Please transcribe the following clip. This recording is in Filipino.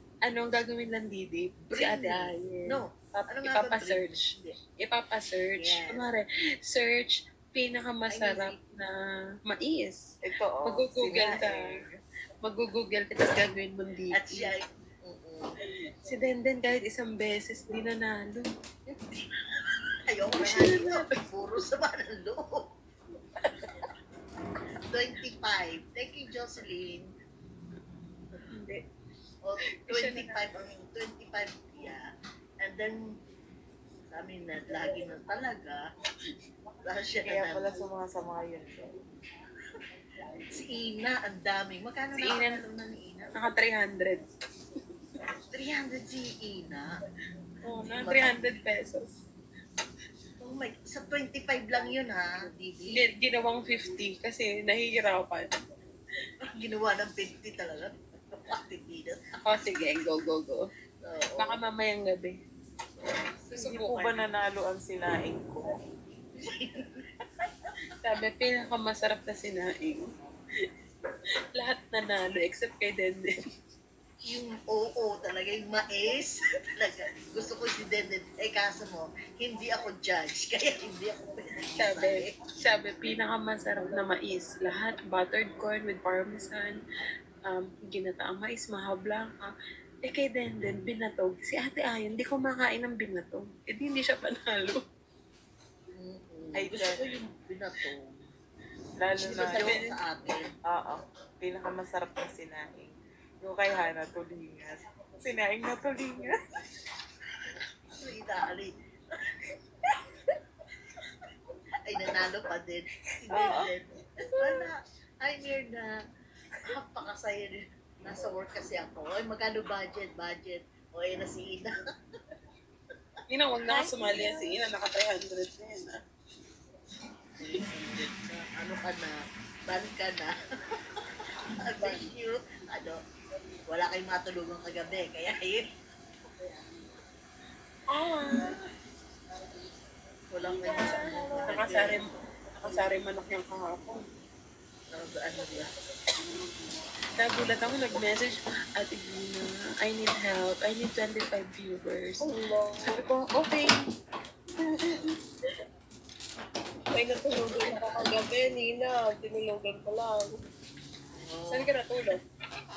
anong gagawin lang Didi? Si Ate. Ayen. No. Pap- Ano ipapa-search. Ipapa-search. Yes. Kumari, search pinakamasarap na mais. Ito, oh. Mag-google ka. Mag-google ka, tapos gagawin mong dito. At siya. Si Denden kahit isang beses, di nanalo. Ayoko na. Puro sama ng loob. 25. Thank you, Jocelyn. Hindi. O, 25 ang 25 yeah. And then, sa amin na lagi na talaga. Dahil siya Kaya na pala sumasama yun. Si Ina, ang daming. Magkano Si na Ina- na ni Ina? Naka 300. 300 si Ina. Oo, na 300 pesos. Oh my, sa 25 lang yun ha, Didi. Gi- Ginawang 50 kasi nahihirapan. Ginawa ng 50 talaga. Pagtitidas. O sige, go, go, go. Oo. Baka mamayang gabi. Hindi po ba nanalo ang sinaing ko? Sabi, pinakamasarap na sinaing. Lahat nanalo except kay Denden. Yung oo talaga, yung mais talaga. Gusto ko si Denden. Eh, kaso mo, hindi ako judge, kaya hindi ako Sabi, sabi, pinakamasarap na mais. Lahat, buttered corn with parmesan, um, ginataang mais, maha blanca. Eh kay Denden, binatog. Si Ate Ayan, hindi kumakain ng binatog. Eh di hindi siya panalo. Mm-mm. Ay, Gusto ko yung binato. Lalo na, ko sa atin. oo, pinakamasarap na sinaing. Yung kay Hana, tulingan. Sinaing na tulingan. So, inaali. Ay, nanalo pa din. Si. Denden. Wala. I'm here na. Napakasaya din. Nasa work kasi ako. Ay, magkano budget? Budget. O, ayun na si Ina. Ina, huwag na ka sumali yan si Ina, naka 300 na yan. ah. ano ka na? Ban ka na? Thank you. Ano? Wala kayong matulungan kagabi. Kaya yun. Ah, Walang may nakasari, nakasari manok yung kahapon. Ano ba? Nagulat ako, nag-message, Ate Gina, I need help. I need 25 viewers. Sabi ko, okay. May natulugan ako kagabi, Nina. Tinulugan ko lang. Saan ka natulog?